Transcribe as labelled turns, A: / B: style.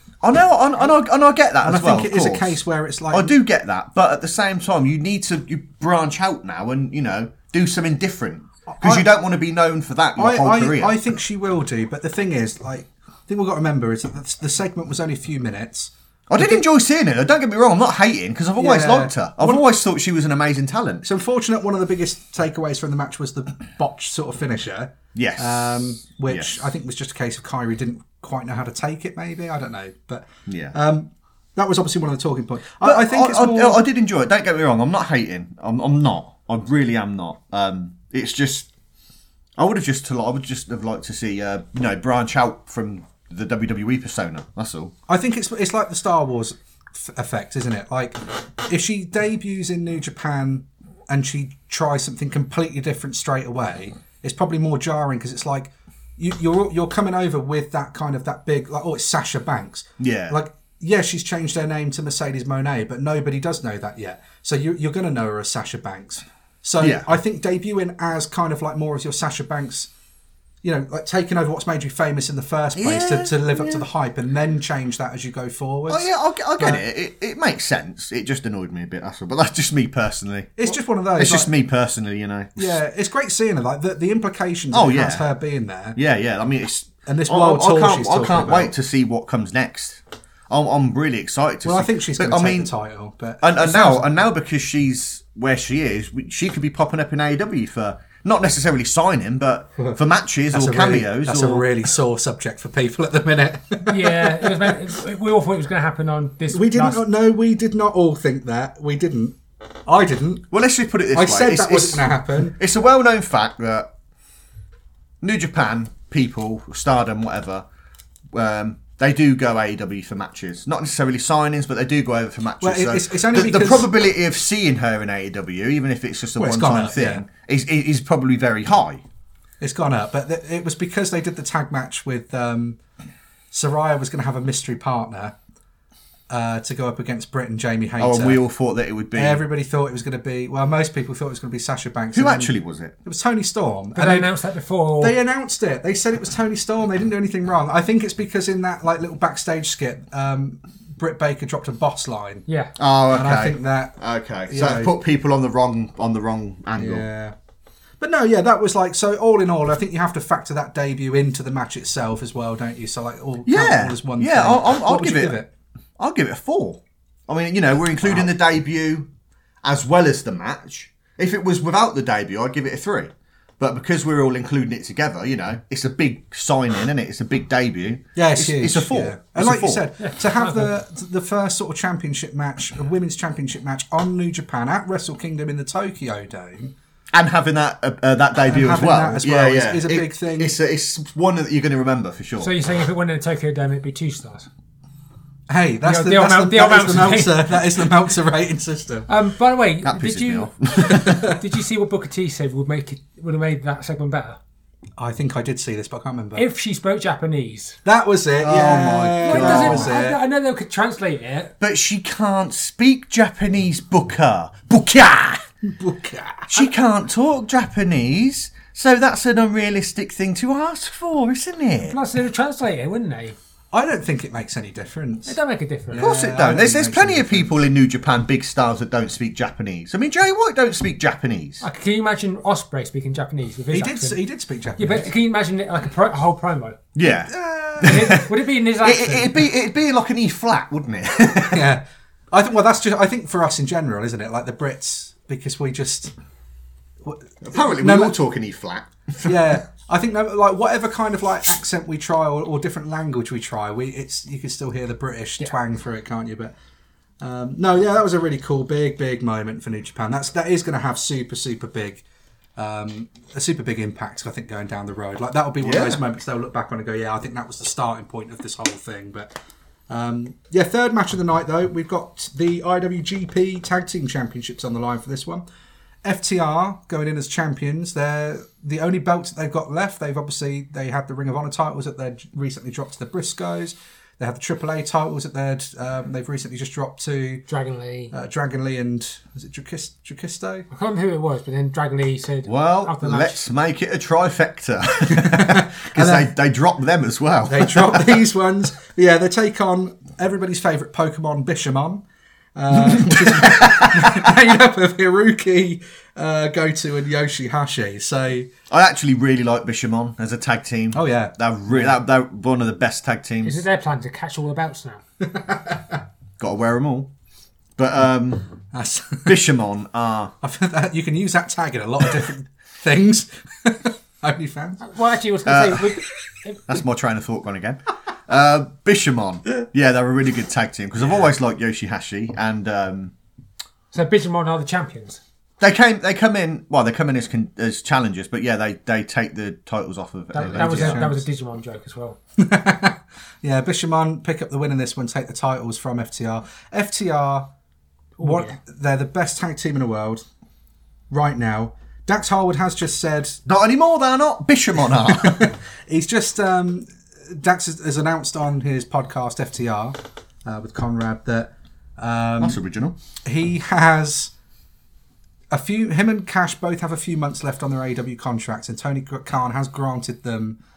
A: I know, and, and, I, and I get that
B: and I
A: as well.
B: think
A: of
B: it is a
A: course.
B: case where it's like
A: I do get that, but at the same time, you need to you branch out now and you know do something different because
B: I-
A: you don't want to be known for that your
B: I,
A: whole
B: I,
A: career.
B: I think she will do, but the thing is, like, the thing we've got to remember is that the, the segment was only a few minutes.
A: I did enjoy seeing her. Don't get me wrong. I'm not hating because I've always
B: Yeah.
A: liked her. I've always thought she was an amazing talent.
B: It's unfortunate one of the biggest takeaways from the match was the botched sort of finisher.
A: Yes.
B: Um, which
A: Yes.
B: I think was just a case of Kyrie didn't quite know how to take it, maybe. I don't know. But
A: Yeah.
B: um, that was obviously one of the talking points. I, I think
A: I,
B: it's
A: I-
B: more.
A: I did enjoy it. Don't get me wrong. I'm not hating. I'm, I'm not. I really am not. Um, it's just I would have just I would just have liked to see uh, you know branch out from the WWE persona. That's all.
B: I think it's it's like the Star Wars f- effect, isn't it? Like if she debuts in New Japan and she tries something completely different straight away, it's probably more jarring because it's like you, you're you're coming over with that kind of that big like oh it's Sasha Banks,
A: Yeah.
B: Like yeah, she's changed her name to Mercedes Monet, but nobody does know that yet. So you, you're going to know her as Sasha Banks. So
A: Yeah.
B: I think debuting as kind of like more as your Sasha Banks you know, like taking over what's made you famous in the first place
A: Yeah,
B: to, to live up to the hype and then change that as you go forward.
A: Oh yeah, I, get- I get it. it. It makes sense. It just annoyed me a bit. That's all. But that's just me personally.
B: It's just one of those.
A: It's just
B: like-
A: me personally. You know.
B: Yeah, it's great seeing her. Like the, the implications
A: Oh,
B: of it
A: yeah.
B: has her being there.
A: Yeah, yeah. I mean, it's
B: And this
A: I- I-
B: wild tour
A: I can't,
B: she's
A: I
B: talking
A: can't
B: about.
A: wait to see what comes next. I'm, I'm really excited to
B: Well,
A: see.
B: I think she's
A: but,
B: going to
A: I
B: take
A: mean,
B: the title, but
A: and, and
B: it
A: now
B: sounds-
A: and now because she's where she is, we- she could be popping up in AEW for not necessarily signing, but for matches
B: that's
A: or
B: a really-
A: cameos.
B: that's
A: or,
B: a really sore subject for people at the minute.
C: yeah, it was meant, it- we all thought it was going to happen on this.
B: we didn't.
C: last-
B: no, we did not all think that. We didn't. I didn't.
A: well, let's just put it this
B: I
A: way:
B: said
A: it's,
B: that wasn't
A: it's-
B: going to happen.
A: it's a well-known fact that New Japan people, Stardom, whatever, um, they do go AEW for matches, not necessarily signings, but they do go over for matches.
B: Well, it-
A: so
B: it's- it's only
A: the, the
B: because-
A: probability of seeing her in AEW, even if it's just a
B: Well, it's
A: one-time
B: gone up,
A: thing, is, is is probably very high.
B: It's gone up, but th- it was because they did the tag match with um, Soraya was going to have a mystery partner uh, to go up against Britt and Jamie Hayter.
A: Oh, and we all thought that it would be.
B: Everybody thought it was going to be well, most people thought it was going to be Sasha Banks.
A: Who
B: and then-
A: actually was it?
B: It was Tony Storm.
C: But
B: and
C: they
B: then
C: announced that before.
B: they announced it. They said it was Tony Storm. They didn't do anything wrong. I think it's because in that like little backstage skit, um, Britt Baker dropped a boss line.
C: yeah,
A: Oh, okay.
B: And I think that
A: Okay, so
B: Yeah.
A: that's put people on the wrong on the wrong angle.
B: Yeah. But no, yeah, that was like so. All in all, I think you have to factor that debut into the match itself as well, don't you? So like, all
A: Yeah.
B: all as one.
A: Yeah,
B: thing.
A: I'll- I'll-
B: What
A: I'll
B: would you
A: give it- I'll give it a four. I mean, you know, we're including the debut as well as the match. If it was without the debut, I'd give it a three. But because we're all including it together, you know, it's a big sign in, isn't it? It's a big debut.
B: Yeah,
A: it's,
B: it's, huge,
A: it's a four.
B: yeah.
A: It's
B: And
A: a
B: like you
A: four.
B: said, to have the the first sort of championship match, a women's championship match on New Japan at Wrestle Kingdom in the Tokyo Dome.
A: and having that uh, uh, that debut as
B: having
A: well,
B: that as well is- is a
A: It-
B: big thing.
A: It's a, it's one that you're going to remember for sure.
C: So you're saying if it went in the Tokyo Dome, it'd be two stars.
B: Hey, that's
C: The-
B: the,
C: the old
B: that's
C: Mel-
B: the,
C: the old
B: that is the
C: Meltzer.
B: Meltzer that is the Meltzer rating system.
C: Um, by the way,
A: that pisses
C: did
A: me
C: you
A: off.
C: did you see what Booker T said would make it would have made that segment better
B: I think I did see this, but I can't remember.
C: if she spoke Japanese?
B: that was it. yeah,
A: my
C: It
A: God.
B: that
A: Oh.
B: was
C: doesn't, I,
B: it.
C: I know they could translate it.
A: but she can't speak Japanese, Booker. Booker. She can't talk Japanese, so that's an unrealistic thing to ask for, isn't it? Of
C: Plus, they would translate it, wouldn't they?
B: I don't think it makes any difference.
C: It don't make a difference.
A: course it
B: Yeah, I
A: don't. There's,
B: think
A: there's
B: it makes
A: plenty
B: a
A: of people in New Japan, big stars that don't speak Japanese. I mean, Jay White don't speak Japanese.
C: Like, can you imagine Osprey speaking Japanese with his
B: He did.
C: accent?
B: He did speak Japanese.
C: yeah, but can you imagine it like a, pro- a whole promo?
A: Yeah,
B: Uh, yeah.
C: Would it be in his
A: It,
C: accent?
A: it, it'd be it'd be like an E flat, wouldn't it?
B: yeah. I think. Well, that's just. I think for us in general, isn't it? Like the Brits, because we just.
A: Apparently, we
B: No,
A: all
B: but-
A: talk in E flat.
B: Yeah. I think no, like whatever kind of like accent we try or, or different language we try, we it's you can still hear the British twang through it, can't you? But um, no, yeah, that was a really cool, big, big moment for New Japan. That's that is going to have super, super big, um, a super big impact. I think going down the road, like that will be one
A: Yeah.
B: of those moments they'll look back on and go, yeah, I think that was the starting point of this whole thing. But um, yeah, third match of the night though, we've got the IWGP Tag Team Championships on the line for this one. FTR going in as champions. They're the only belts that they've got left. They've obviously they had the Ring of Honor titles that they'd recently dropped to the Briscoes. They had the AAA titles that they'd um, they've recently just dropped to
C: Dragon Lee.
B: uh, Dragon Lee and was it Drakis- Drakisto?
C: I can't remember who it was, but then Dragon Lee said,
A: Well,
C: after the match,
A: let's make it a trifecta because they they drop them as well.
B: They drop these ones. Yeah, they take on everybody's favourite Pokemon, Bishamon. Uh, which is made up of Hiruki, uh, Goto, and Yoshi Hashi. So,
A: I actually really like Bishamon as a tag team.
B: Oh, yeah.
A: they're re- that, they're one of the best tag
C: Is it
A: teams.
C: their plan to catch all the belts now?
A: Got to wear them all. But um,
B: that's,
A: Bishamon are
B: I feel that you can use that tag in a lot of different things. OnlyFans.
C: Well, actually, I was going
A: Uh,
C: to say, we, if-
A: that's my train of thought gone again. Uh, Bishamon, yeah, they're a really good tag team because I've always liked Yoshihashi and um,
C: so Digimon are the champions.
A: they came they come in well they come in as con- as challengers but yeah they they take the titles off of
C: That, that was a, that was a Digimon joke as well.
B: Yeah, Bishamon pick up the win in this one, take the titles from FTR. FTR, what,
C: yeah.
B: they're the best tag team in the world right now. Dax Harwood has just said
A: not anymore they're not Bishamon are
B: He's just um, Dax has, has announced on his podcast FTR uh, with Conrad that um,
A: that's original
B: he has a few. Him and Cash both have a few months left on their AW contracts, and Tony Khan has granted them